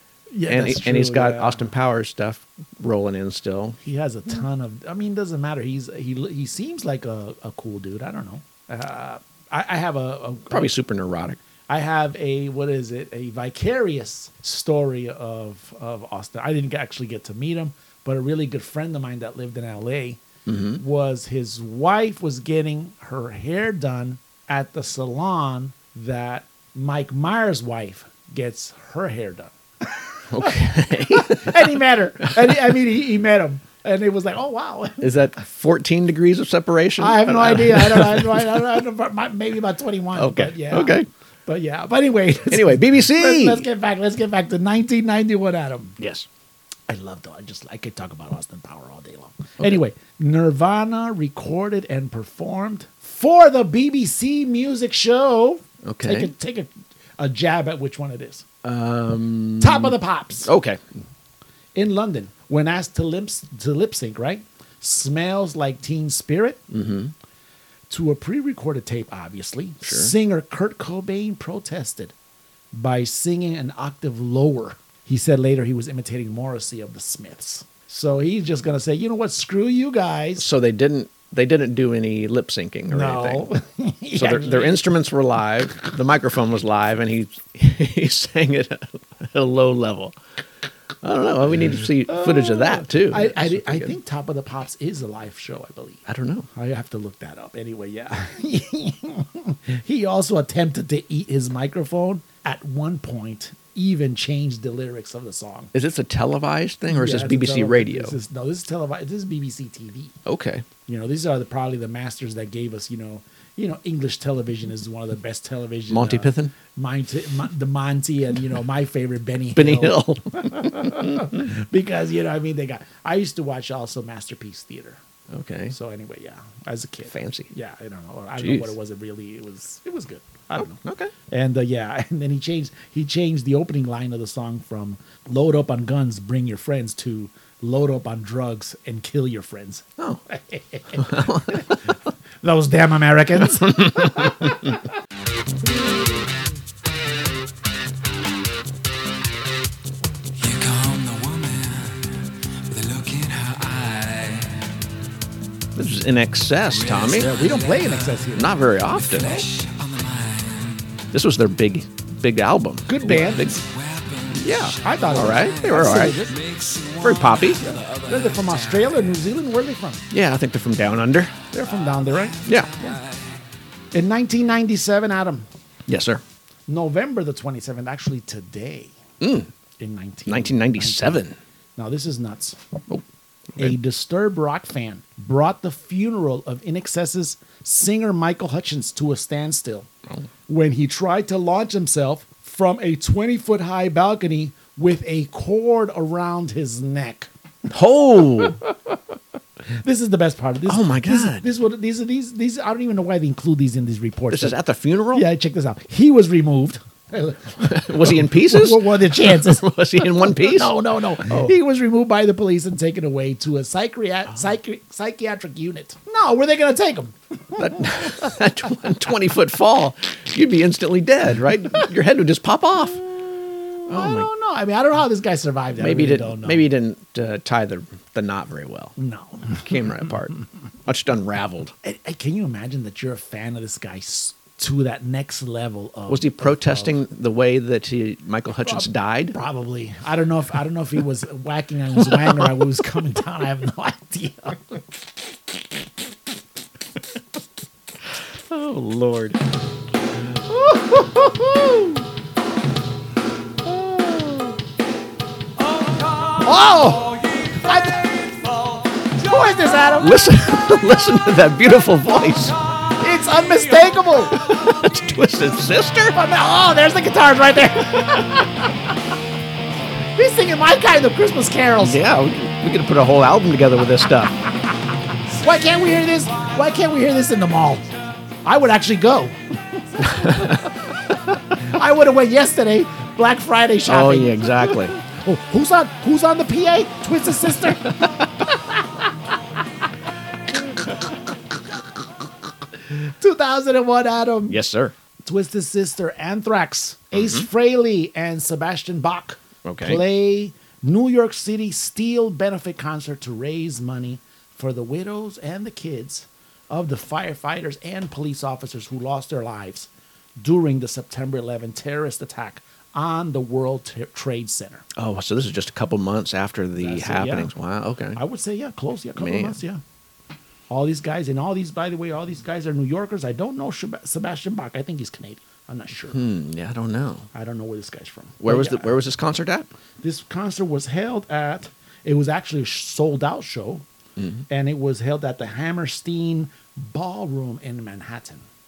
Yeah, and that's he, and he's true, got yeah. Austin Powers stuff rolling in still. He has a ton of. I mean, doesn't matter. He's he he seems like a, a cool dude. I don't know. Uh, I, I have a, a Probably super neurotic. I have a what is it? A vicarious story of of Austin. I didn't actually get to meet him, but a really good friend of mine that lived in L.A. Mm-hmm. was his wife was getting her hair done at the salon that Mike Myers' wife gets her hair done. Okay, and he met her. And he- I mean, he, he met him, and it was like, oh wow. Is that 14 degrees of separation? I have no idea. I don't. I don't. I don't, I don't, mi- maybe about twenty-one. Okay. But yeah. Okay. But yeah. But anyway. Anyway, Let's, BBC. let's get back. Let's get back to 1991, Adam. yes. I love though. I just I could talk about Austin Power all day long. Anyway, Nirvana recorded and performed for the BBC music show. Okay. Take a take a a jab at which one it is. Um, Top of the Pops Okay. in London, when asked to lip, to lip sync, right? Smells like Teen Spirit. Mm-hmm. To a pre recorded tape, obviously. Singer Kurt Cobain protested by singing an octave lower. He said later he was imitating Morrissey of the Smiths. So he's just going to say, you know what? Screw you guys. So they didn't they didn't do any lip syncing or anything. No. So their, their instruments were live, the microphone was live, and he he sang it at a low level. I don't know. We need to see footage of that too. Uh, I, That's I, I pretty good. think Top of the Pops is a live show, I believe. I don't know. I have to look that up. Anyway, yeah. he also attempted to eat his microphone at one point, even changed the lyrics of the song. Is this a televised thing or is Yeah, this it's a BBC tele- Radio? This is, no, this is televised. This is BBC TV. okay. You know, these are the, probably the masters that gave us, you know, you know, English television is one of the best television. uh, Monty Python? Monty, Mon- the Monty, and you know, my favorite Benny Benny Hill. Hill. because you know, I mean, they got. I used to watch also Masterpiece Theater. okay. So anyway, yeah, as a kid, Fancy. Yeah, I don't know. I don't Jeez. Oh. know what it was. It really, it was, it was good. I don't know. Okay. And uh, yeah, and then he changed he changed the opening line of the song from "Load up on guns, bring your friends" to "Load up on drugs and kill your friends." Oh. Those damn Americans. You come the woman with a look in her eye. This is in excess, Tommy. yeah, we don't play in excess here. Not very often. Flesh on the mind. This was their big big album. Good band. Big- Weapon yeah. I thought it All was- right. They were all right. makes you Very poppy. They're they're from Australia, New Zealand. Where are they from? Yeah, I think they're from down under. They're from down there, right? Yeah. In 1997, Adam, Yes, sir. November the 27th, actually today. Hmm. In 19, 1997. Now this is nuts. Oh, A disturbed rock fan brought the funeral of InXS's singer Michael Hutchins to a standstill Oh. when he tried to launch himself from a 20 foot high balcony with a cord around his neck. Oh, This is the best part of this. Oh, my this- God. This, is what these are these these I don't even know why they include these in these reports. this is at the funeral? yeah, check this out. He was removed. Was he in pieces? what were the chances? Was he in one piece? No, Oh, no, no. He was removed by the police and taken away to a psychria- psychi- psychiatric unit. No, where they going to take him? That 20 foot fall, you'd be instantly dead, right? Your head would just pop off. I don't know. I mean, I don't know how this guy survived that. Maybe I really he don't didn't, know. maybe he didn't uh, tie the, the knot very well. no. Came right apart. I just unraveled. I- I- can you imagine that you're a fan of this guy s- to that next level of? Was he of- of- protesting the way that he, Michael Hutchins died? Probably. I don't know if I don't know if he was whacking on his wang or what was coming down. I have no idea. Oh, Lord. Oh, I- who is this, Adam? Listen, listen to that beautiful voice. It's unmistakable. It's Twisted Sister? Oh, no. Oh, there's the guitars right there. He's singing my kind of Christmas carols. Yeah, we, we could have put a whole album together with this stuff. Why can't we hear this? Why can't we hear this in the mall? I would actually go. I would have went yesterday, Black Friday oh, shopping. yeah, exactly. Oh, who's on? Who's on the PA? Twisted Sister. Two thousand and one, Adam. Yes, sir. Twisted Sister, Anthrax, Ace Frehley, and Sebastian Bach Mm-hmm. Okay. play New York City Steel Benefit Concert to raise money for the widows and the kids of the firefighters and police officers who lost their lives during the September 11 terrorist attack on the World Tra- Trade Center. Oh, so this is just a couple months after the That's it, yeah. happenings. Wow. Okay. I would say, yeah, close, yeah, a couple of Man. months, yeah. All these guys, and all these, by the way, all these guys are New Yorkers. I don't know Sheba- Sebastian Bach. I think he's Canadian. I'm not sure. Hmm, yeah, I don't know. I don't know where this guy's from. Where But was Oh, yeah, the, Where was this concert at? this concert was held at? It was actually a sold out show, and it was held at the Hammerstein Ballroom in Manhattan.